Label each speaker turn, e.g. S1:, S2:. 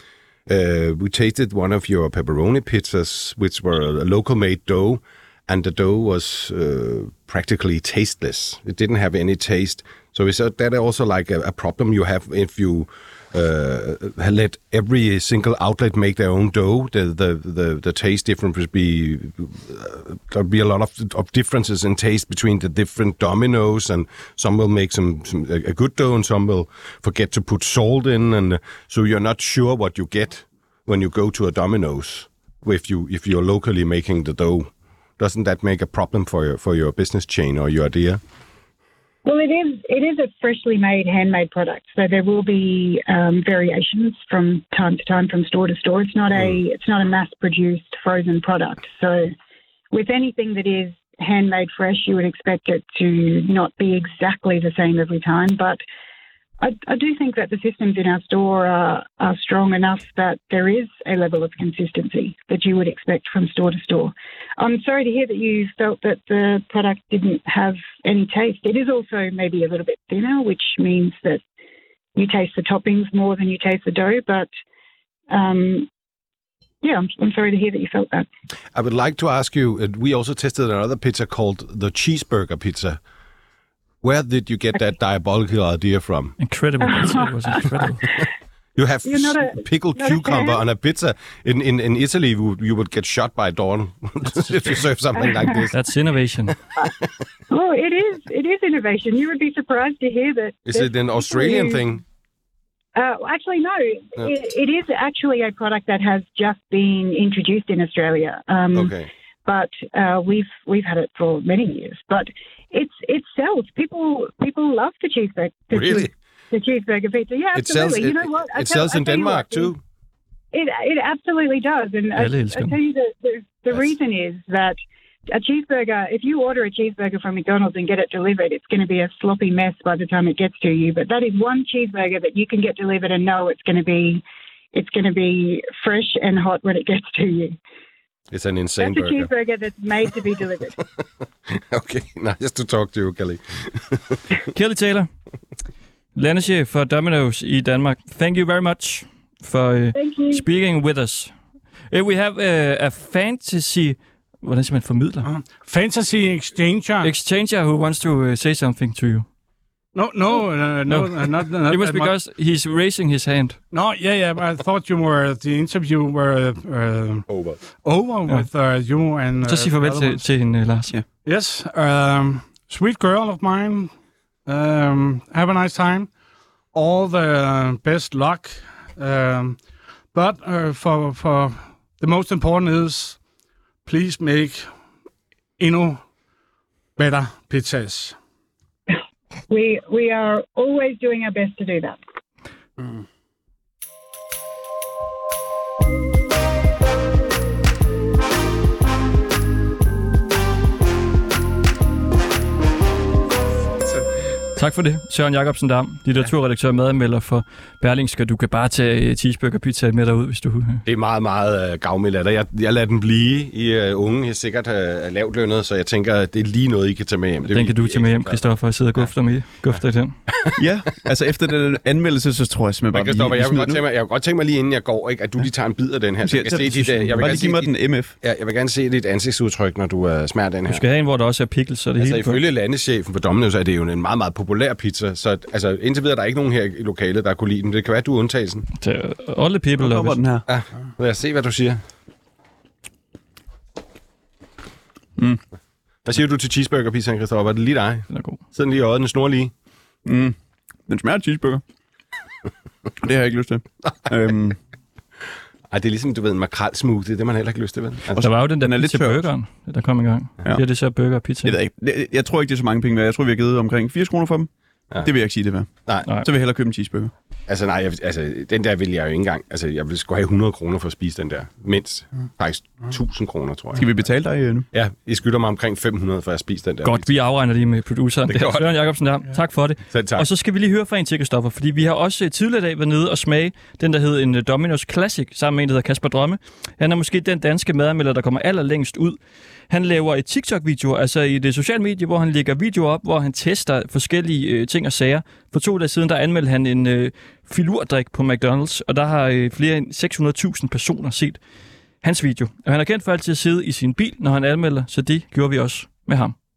S1: uh, we tasted one of your pepperoni pizzas, which were a local-made dough, and the dough was uh, practically tasteless. It didn't have any taste. So is that also like a, a problem you have if you uh, let every single outlet make their own dough? The the the, the taste difference would be uh, there'll be a lot of, of differences in taste between the different dominoes, and some will make some, some a a good dough, and some will forget to put salt in, and uh, so you're not sure what you get when you go to a Domino's if you if you're locally making the dough. Doesn't that make a problem for your for your business chain or your idea?
S2: Well, it is it is a freshly made handmade product, so there will be um, variations from time to time from store to store. It's not a it's not a mass produced frozen product. So, with anything that is handmade fresh, you would expect it to not be exactly the same every time. But I, I do think that the systems in our store are, are strong enough that there is a level of consistency that you would expect from store to store. I'm sorry to hear that you felt that the product didn't have any taste. It is also maybe a little bit thinner, which means that you taste the toppings more than you taste the dough. But um, yeah, I'm, I'm sorry to hear that you felt that.
S1: I would like to ask you. Uh, we also tested another pizza called the cheeseburger pizza. Where did you get that diabolical idea from?
S3: Incredible. It was incredible.
S1: You have
S2: You're not a-
S1: pickled
S2: not a
S1: cucumber on a pizza. In, in, in Italy, you would, you would get shot by dawn if you serve something like this.
S3: That's innovation.
S2: Oh, it is. It is innovation. You would be surprised to hear that.
S1: Is it an Australian
S2: who-
S1: thing?
S2: Uh, actually, no. It, it is actually a product that has just been introduced in Australia. Um,
S1: Okay.
S2: But uh, we've we've had it for many years. But it's it sells. People people love the cheeseburger. The
S1: Really?
S2: cheese- the cheeseburger pizza. Yeah,
S1: It sells.
S2: absolutely.
S1: It,
S2: you know what? I
S1: it
S2: tell-
S1: sells in Denmark
S2: what,
S1: too.
S2: It it absolutely does, and I,
S3: Alle
S2: I tell you the the, the
S1: That's-
S2: reason is that a cheeseburger. If you order a cheeseburger from McDonald's and get it delivered, it's going to be a sloppy mess by the time it gets to you. But that is one cheeseburger that you can get delivered and know it's going to be it's going to be fresh and hot when it gets to you.
S1: It's an insane
S2: That's a
S1: burger.
S2: cheeseburger that's made to be delivered.
S1: Okay, nice to talk to you, Kelly.
S3: Kelly Taylor, landeschef for Domino's i Danmark. Thank you very much for uh, speaking with us. Uh, we have uh, a fantasy... Hvordan siger man formidler?
S4: Fantasy Exchanger.
S3: Exchanger who wants to uh, say something to you.
S4: No, no, uh, no,
S3: No.
S4: uh, not, not
S3: It was
S4: that much.
S3: because he's raising his hand.
S4: No, yeah, yeah. But I thought you were the interview were uh,
S1: Over.
S4: over with uh, you and. Uh,
S3: Så sig
S4: the
S3: farvel
S4: other
S3: til,
S4: ones.
S3: til hende, Lars.
S5: Ja.
S4: Yes, um, sweet girl of mine. Um, have a nice time. All the best luck. Um, But uh, for, for the most important is, please make endnu better pizzas.
S2: We we are always doing our best to do that. Hmm.
S3: Tak for det, Søren Jacobsen Dam, litteraturredaktør og medanmelder for Berlingske. Du kan bare tage cheeseburger pizza med derud, hvis du...
S1: Det er meget, meget øh, gavmildt af dig. Jeg, jeg lader den blive i øh, unge. Jeg er sikkert øh, lavt lønnet, så jeg tænker, at det er lige noget, I kan tage med hjem. Det
S3: Den kan du tage med hjem, Kristoffer, og sidde og gufte med. Gufte i den.
S5: Ja, altså efter den anmeldelse, så tror jeg simpelthen bare,
S1: jeg,
S5: smider
S1: godt tænke mig, jeg kunne godt tænke mig lige inden jeg går, ikke, at du lige tager en bid af den her. Så jeg, kan se dit, øh, jeg, vil
S5: Bare lige give
S1: se
S5: mig den MF.
S1: ja, jeg vil gerne se dit ansigtsudtryk, når du uh, smager den her.
S3: Du skal have en, hvor der også er pickles, så det
S1: Altså
S3: hele
S1: ifølge landechefen for Domino's er det jo en meget, meget populær pizza, så altså, indtil videre er der ikke nogen her i lokalet, der kunne lide den. Det kan være, du er undtagelsen.
S3: Så, All the people
S5: Nu
S3: love
S5: kommer den her.
S1: Ja, lad os se, hvad du siger.
S5: Mm.
S1: Hvad siger du til cheeseburger-pizzaen, Christoffer? Er det lige dig?
S3: Den er god.
S1: Sidder den lige i øjet, den snor lige?
S5: Mm. Den smager af cheeseburger. det har jeg ikke lyst til. øhm,
S1: Ej, det er ligesom, du ved, en makrelsmoothie. Det har man heller ikke lyst til, vel? Altså,
S3: Der var jo den der
S5: Den er
S3: pizza burgeren, der kom i gang.
S5: Ja.
S3: Det er det så burger og pizza.
S5: jeg ved ikke. Jeg, jeg tror ikke, det er så mange penge værd. Jeg tror, vi har givet omkring 80 kroner for dem.
S1: Ja.
S5: Det vil jeg ikke sige, det var.
S1: nej,
S3: Nej.
S5: Så vil jeg hellere købe en cheeseburger.
S1: Altså, nej jeg, altså, den der vil jeg jo ikke engang... Altså, jeg vil sgu have 100 kroner for at spise den der. Mindst. Faktisk 1000 kroner, tror jeg.
S5: Skal vi betale dig øh, nu?
S1: Ja, I skylder mig omkring 500 for at spise den der.
S3: Godt, vi afregner lige med produceren.
S1: Det er.
S3: Søren Jacobsen der. Tak for det.
S1: Selv tak.
S3: Og så skal vi lige høre fra en til, Kristoffer, fordi vi har også øh, tidligere i dag været nede og smage den, der hed en øh, Domino's Classic, sammen med en, der hedder Kasper Drømme. Han er måske den danske madanmelder, der kommer allerlængst ud. Han laver et TikTok-video, altså i det sociale medie, hvor han lægger videoer op, hvor han tester forskellige øh, ting og sager. For to dage siden, der anmeldte han en øh, filurdrik på McDonald's, og der har øh, flere end 600.000 personer set hans video. Og han er kendt for altid at sidde i sin bil, når han anmelder, så det gjorde vi også med ham.